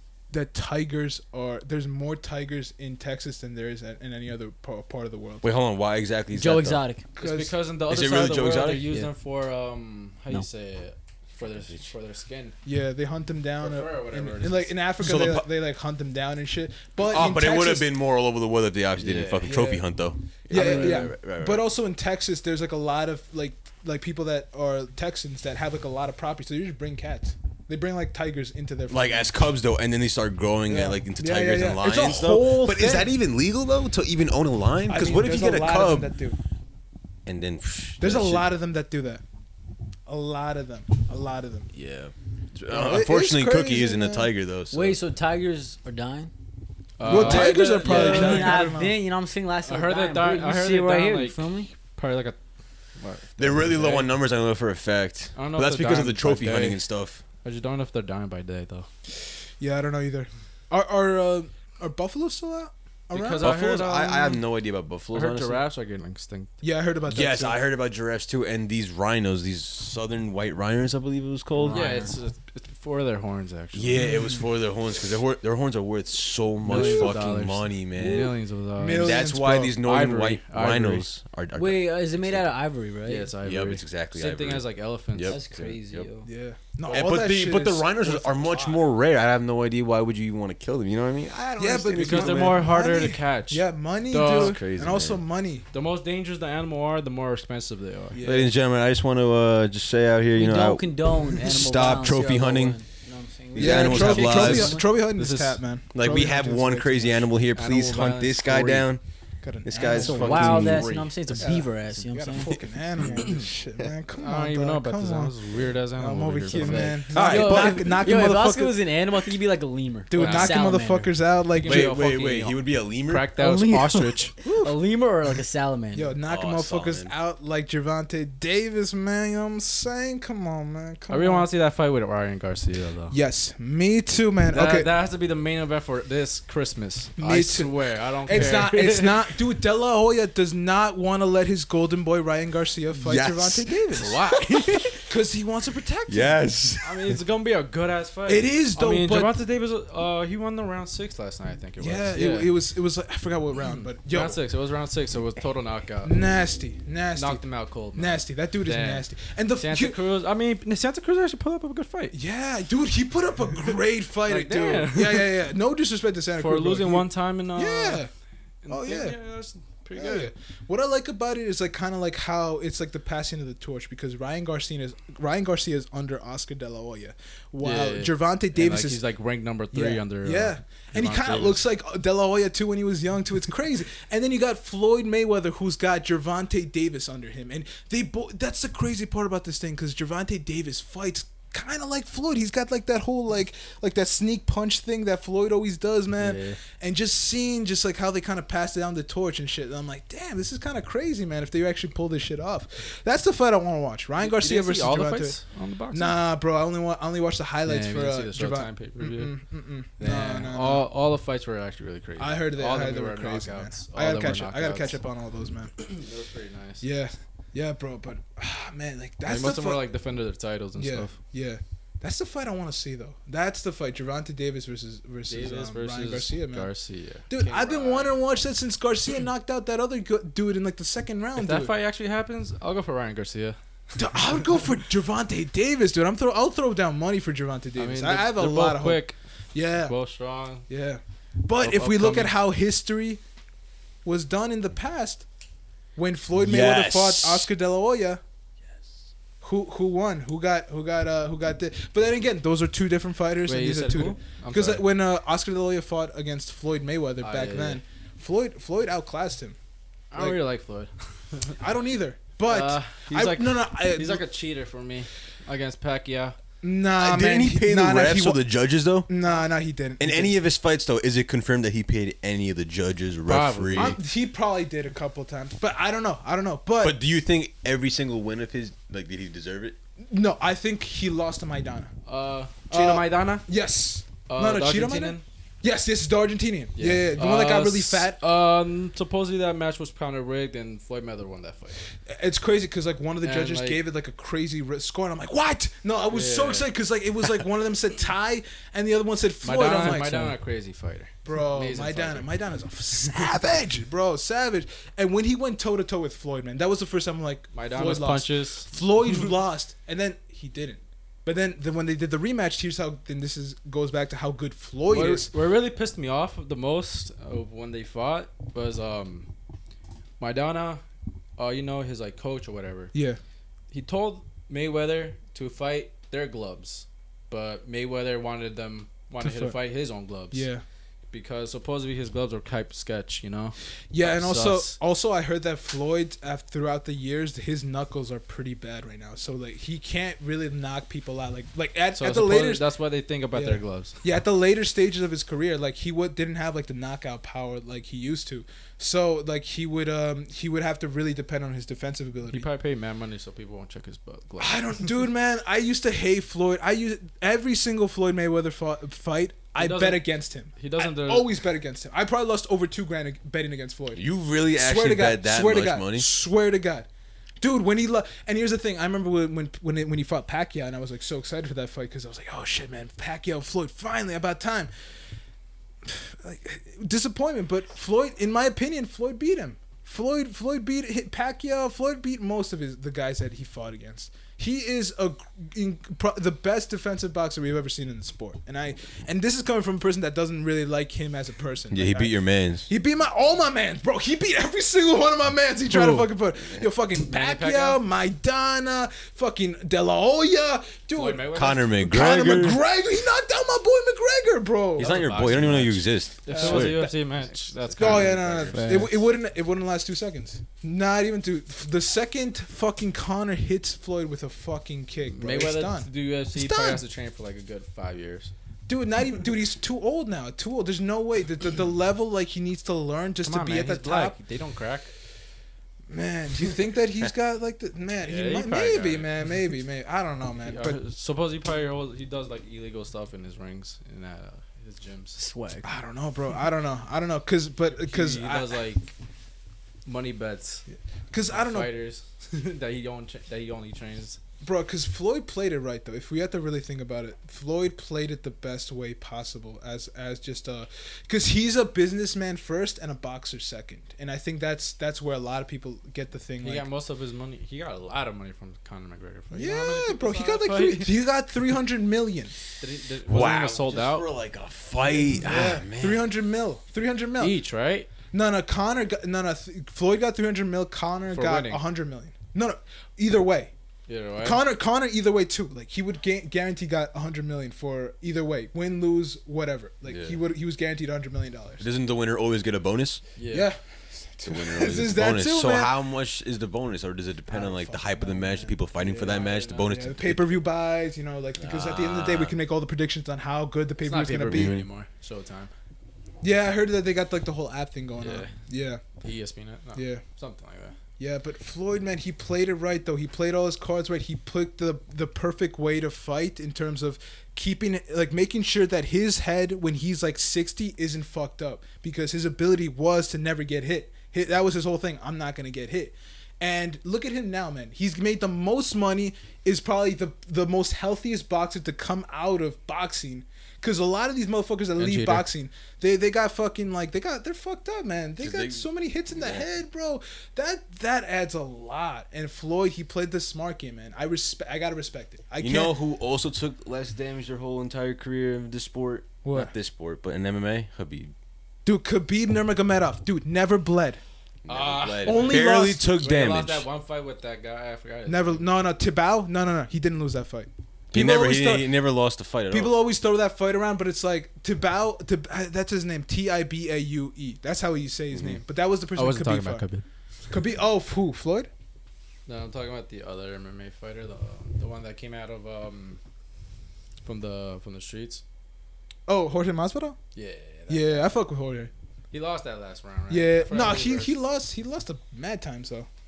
that tigers are there's more tigers in Texas than there is at, in any other par- part of the world? Wait, hold on. Why exactly? Is Joe that, though? Exotic. It's 'Cause- because in the Is other it side really of the Joe world, Exotic? they use Yeah. them for um, how No. you say it, for their for their skin. Yeah, they hunt them down. Prefer uh, or in, whatever it in, is. Ah, like in Africa, So the they, po- they like hunt them down and shit. But Oh, in but it would have Texas- been more all over the world if they obviously didn't Yeah. fucking Yeah. trophy hunt though. Yeah, Right, yeah, right, yeah. right, right, right, But right. also in Texas, there's like a lot of like like people that are Texans that have like a lot of property, so they just bring cats. They bring like tigers into their Like as cubs though, and then they start growing Yeah. at, like into Yeah, yeah, tigers and yeah. lions It's a though. whole but is thing. that even legal though to even own a lion? I Because mean, what if you there's get a, lot of them cub That do. and then psh, There's that a shit- lot of them that do that. A lot of them. A lot of them. Yeah. it- it's unfortunately, Cookie crazy, isn't a man. tiger though. So. Wait, so tigers are dying? Well, I tigers heard are that- probably yeah, I mean, dying. I've been, you know, what I'm saying last. I heard time, that di- You I heard see it that right di- here. like- you feel me? Probably like a. They're really low Okay. on numbers. I know for a fact. I don't know But if that's they're because of the dying trophy by hunting day. and stuff. I just don't know if they're dying by day though. Yeah, I don't know either. Are are uh, are buffaloes still out? Around? Because I Buffaloes. heard, I, I have um, no idea about I buffaloes. heard honestly. giraffes are getting extinct. yeah, I heard about that. Yes, too. I heard about giraffes too, and these rhinos, these southern white rhinos, I believe it was called. Yeah, it's it's it's before their horns actually. Yeah, it was for their horns because their, hor- their horns are worth so much Millions of fucking dollars. money, man. Millions of dollars. Millions. That's why bro. these northern Ivory, white ivory. rhinos are, are. Wait, uh, is it made out of ivory, right? Yeah, it's ivory. Yep, it's exactly Same thing ivory. as like elephants. Yep. That's crazy, Yep. yo. Yeah. No, And- all but that the shit but the is rhinos worth are a much lot. more rare. I have no idea why would you want to kill them. You know what I mean? I don't Yeah, but understand these Because Come they're people, on, man. more harder Money. to catch. Yeah, money, Duh. dude. That's crazy, and also man. money. The most dangerous the animal are, the more expensive they are. Yeah. Ladies and gentlemen, I just want to uh, just say out here, We you know, don't I- condone animal Stop violence trophy here at hunting. Loveland. You know what I'm saying? We These yeah, don't- animals have trophy, lives. Trophy, trophy hunting This is is- tap, man. like we Trophy have hunting is one way crazy too animal here. Please Animal hunt violence this guy story. down. much. Got an This guy's It's a animal. fucking wild ass, you freak. know what I'm saying? It's a Yeah. beaver ass, you know You got what a I'm saying? fucking animal. in this shit, man. Come on, I don't even know dog. about Come this. on. animal. This is weird as animal. I'm over here, but- man. All right, Yo, but- knock, knock Yo, your if Oscar motherfucker- was an animal, I think he'd be like a lemur. dude, Or a knock your salamander. motherfuckers out. Like, Wait, yo, wait, wait, he would be a lemur? Crack that was Only- ostrich. A lemur or like a salamander? yo, knock Oh, your I saw, motherfuckers man. out like Javante Davis, man. You know what I'm saying? Come on, man. I Come really on. want to see that fight with Ryan Garcia though. Yes, me too, man. That, okay, that has to be the main event for this Christmas. Me I too. swear, I don't It's care. not. It's not. Dude, De La Hoya does not want to let his golden boy Ryan Garcia fight Yes. Javante Davis Why? because he wants to protect him. Yes. I mean, it's gonna be a good ass fight. It is, though, I mean, but- Javante Davis, uh, he won the round six last night. I think it was. Yeah, It, it was. It was. Like, I forgot what round, but yo, round six. It was round six. So it was total knockout. nasty, nasty, Knocked him out cold. man. nasty. That dude is Damn. nasty. And the Santa you- Cruz. I mean, Santa Cruz actually put up a good fight. yeah, dude, he put up a great fight, Like, dude. damn. Yeah, yeah, yeah. No disrespect to Santa for Cruz, bro. losing He- one time in uh, Yeah. in- Oh, yeah. that's pretty Yeah. good. What I like about it is like kind of like how it's like the passing of the torch because Ryan Garcia is Ryan Garcia is under Oscar De La Hoya, while Yeah, yeah. Gervonta And, Davis like, is he's like ranked number three yeah. under. uh, Yeah. and he Javonte kind of Davis. looks like De La Hoya too when he was young too. It's crazy. and then you got Floyd Mayweather, who's got Gervonta Davis under him, and they both. That's the crazy part about this thing because Gervonta Davis fights kind of like Floyd. He's got like that whole like like that sneak punch thing that Floyd always does, man. Yeah. And just seeing just like how they kind of pass down the torch and shit. And I'm like, damn, this is kind of crazy, man. If they actually pull this shit off, that's the fight I want to watch. Ryan You Garcia didn't see versus all the Gervonta. fights on the box. Nah, bro. I only wa- I only watched the highlights Damn, for you uh, didn't see the Showtime Gervonta. pay-per-view? Mm-mm. No, Nah, no, no. All, all the fights were actually really crazy. I heard that. I All of heard they them were were crazy. man. knockouts. I All gotta of them catch were up. I gotta knockouts. catch up on all those, man. That was pretty nice. Yeah, yeah, bro. But ah, man, like Like, that's most the of them fight. were like defended their titles and yeah, stuff. yeah. That's the fight I want to see though. That's the fight, Javante Davis versus versus, Davis um, versus Ryan Garcia, man. uh, Garcia. Dude, King I've been Ryan. wanting to watch that since Garcia knocked out that other go- dude in like the second round. Hmm. If that dude. fight actually happens, I'll go for Ryan Garcia. Dude, I would go for Javante Davis, dude. I'm throw. I'll throw down money for Javante Davis. I, they're- I have a they're lot both of hope. quick, Yeah, both strong. Yeah. But Up- if we look at upcoming. how history was done in the past, when Floyd Mayweather Yes. fought Oscar De La Hoya, who who won? Who got who got uh who got the? But then again, those are two different fighters, Wait, and you these are said two who? I'm because sorry. when uh, Oscar De La Hoya fought against Floyd Mayweather Ah, back yeah, then, Floyd Floyd outclassed him. I don't like- really like Floyd. I don't either, but Uh, he's I, like no no I, he's like a cheater for me. against Pacquiao. Nah, Uh, Didn't man. he pay nah, the nah, refs he or the judges though? Nah, nah, he didn't. In He any of his fights though, is it confirmed that he paid any of the judges, referee? Probably. didn't. I'm- he probably did a couple times, but I don't know. I don't know. But, But do you think every single win of his, like, did he deserve it? no, I think he lost to Maidana. Uh, Chino Uh, Maidana. Yes. Uh, no, no, the Cheeto Argentinian? Maidana. Yes, this is the Argentinian. Yeah, yeah, yeah. the one Uh, that got really s- fat. Um, supposedly that match was counter rigged, and Floyd Mayweather won that fight. It's crazy because like one of the And, judges like- gave it like a crazy ri- score, and I'm like, what? No, I was so Yeah. excited because like it was like one of them said tie, and the other one said Floyd. I'm Maidana, like, Maidana, a crazy fighter. bro, Amazing Maidana, fighter. Maidana's a savage, bro, savage. And when he went toe to toe with Floyd, man, that was the first time I'm like, Maidana's Floyd lost. punches. Floyd lost, and then he didn't. But then, then when they did the rematch, here's how. Then this is goes back to how good Floyd What, is. what really pissed me off the most of when they fought was um, Maidana, uh, you know his like coach or whatever. Yeah, He told Mayweather to fight their gloves, but Mayweather wanted them wanted To him to fight- fight his own gloves. yeah, because supposedly his gloves were type sketch, you know. yeah. And also, Sucks. also, I heard that Floyd, af throughout the years, his knuckles are pretty bad right now. So like, he can't really knock people out. Like, like at, So at the supposedly later, that's what they think about Yeah. their gloves. yeah, at the later stages of his career, like he would didn't have like the knockout power like he used to. So like he would, um, he would have to really depend on his defensive ability. He probably paid mad money so people won't check his bu- gloves. I don't, dude, man. I used to hate Floyd. I used every single Floyd Mayweather fa- fight. I bet doesn't- against him. he doesn't I do- always bet against him. I probably lost over two grand ag- betting against Floyd. You really swear to actually God. bet that swear much to God. money? Swear to God. Dude, when he lo- and here's the thing, I remember when when when, it, when he fought Pacquiao, and I was like so excited for that fight because I was like, oh shit, man, Pacquiao Floyd, finally about time. Like, disappointment, but Floyd, in my opinion, Floyd beat him. Floyd Floyd beat hit Pacquiao. Floyd beat most of his the guys that he fought against. He is a in, pro, the best defensive boxer we've ever seen in the sport, and I and this is coming from a person that doesn't really like him as a person. Yeah, he Like, I- beat your mans. he beat my all my mans, bro. He beat every single one of my mans. He tried to Who? fucking put yo fucking Manny Pacquiao, Maidana, fucking De La Hoya, dude. Floyd Mayweather? Conor McGregor. Conor McGregor. He knocked out my boy McGregor, bro. He's not your boxing boy. I don't even know you exist. If I it was a swear. UFC match, that's Oh Conor yeah, no, no, McGregor. no. It, w- it wouldn't. It wouldn't last two seconds. Not even two. The second fucking Connor hits Floyd with a fucking kick, bro. it's Mayweather done. to do UFC It's probably done. has to train for like a good five years. dude. Not even, dude. He's too old now. Too old. There's no way. The, the, the level like he needs to learn just Come to on, be man, at the he's top. black. They don't crack. Man, do you think that he's got like the man? Yeah, he he might, probably got maybe, it. man, maybe, maybe. I don't know, man. Uh, But But suppose he probably always- he does like illegal stuff in his rings and at uh, his gyms. Swag. I don't know, bro. I don't know. I don't know, cause but cause he, he I, does like money bets. cause I don't know, fighters that he don't tra- that he only trains. bro. Cause Floyd played it right though. If we had to really think about it, Floyd played it the best way possible as as just a, cause he's a businessman first and a boxer second, and I think that's that's where a lot of people get the thing. He like, got most of his money. He got a lot of money from Conor McGregor fight. You know how many yeah, people bro. He saw got that like three, fight? he got three hundred million. Did he- did- wasn't Wow. even sold Just out For like a fight. Yeah, Ah, man. three hundred mil. Three hundred mil. each, right? No, no, Connor. Got, no, no. Th- Floyd got 300 mil. Connor For got winning. 100 million. No, no. Either way, Yeah, right. Connor. Connor. Either way, too. Like he would gu- guarantee got 100 million for either way, win, lose, whatever. Like he Yeah. would. He was guaranteed 100 million dollars. Doesn't the winner always get a bonus? yeah. Yeah. The winner This always gets is a that bonus. too, so man. how much is the bonus, or does it depend on like the hype of the match, the people fighting for that match, the bonus? Yeah, the pay per view buys, you know, like because at the end of the day, we can make all the predictions on how good the pay Ah. It's per view is not pay gonna per be. view anymore. Showtime, Yeah, I heard that they got like the whole app thing going on. Yeah, ESPN, no, yeah. something like that. Yeah, but Floyd, man, he played it right though. He played all his cards right. He picked the the perfect way to fight in terms of keeping like making sure that his head when he's like 60 isn't fucked up because his ability was to never get hit. Hit that was his whole thing. I'm not going to get hit. And look at him now, man. He's made the most money is probably the the most healthiest boxer to come out of boxing cuz a lot of these motherfuckers that leave cheater. boxing, they they got fucking like they got they're fucked up, man. They 'Cause got they- so many hits in the head, bro. That that adds a lot. And Floyd, he played the smart game, man. I respect. I gotta respect it. I You can't. know who also took less damage their whole entire career in this sport? What? Not this sport, but in MMA, Habib. dude, Khabib Nurmagomedov, dude, never bled. Ah. Never bled. Only barely lost- took Wait, he damage. lost that one fight with that guy. I forgot. his Never. name. No, no. Tibau, no, no, no. He didn't lose that fight. He People never always he, thought- he never lost a fight at People all. always throw that fight around, but it's like Tibau. Tib- uh, that's his name. T i b a u e. That's how you say his name. But that was the person. I wasn't Khabib talking about fought. Khabib. Khabib. Oh, who? Floyd. No, I'm talking about the other MMA fighter, the the one that came out of um from the from the streets. Oh, Jorge Masvidal. Yeah. that- Yeah, I fuck with Jorge. He lost that last round, right? Yeah, I forgot no, who he versus. he lost he lost a mad time. So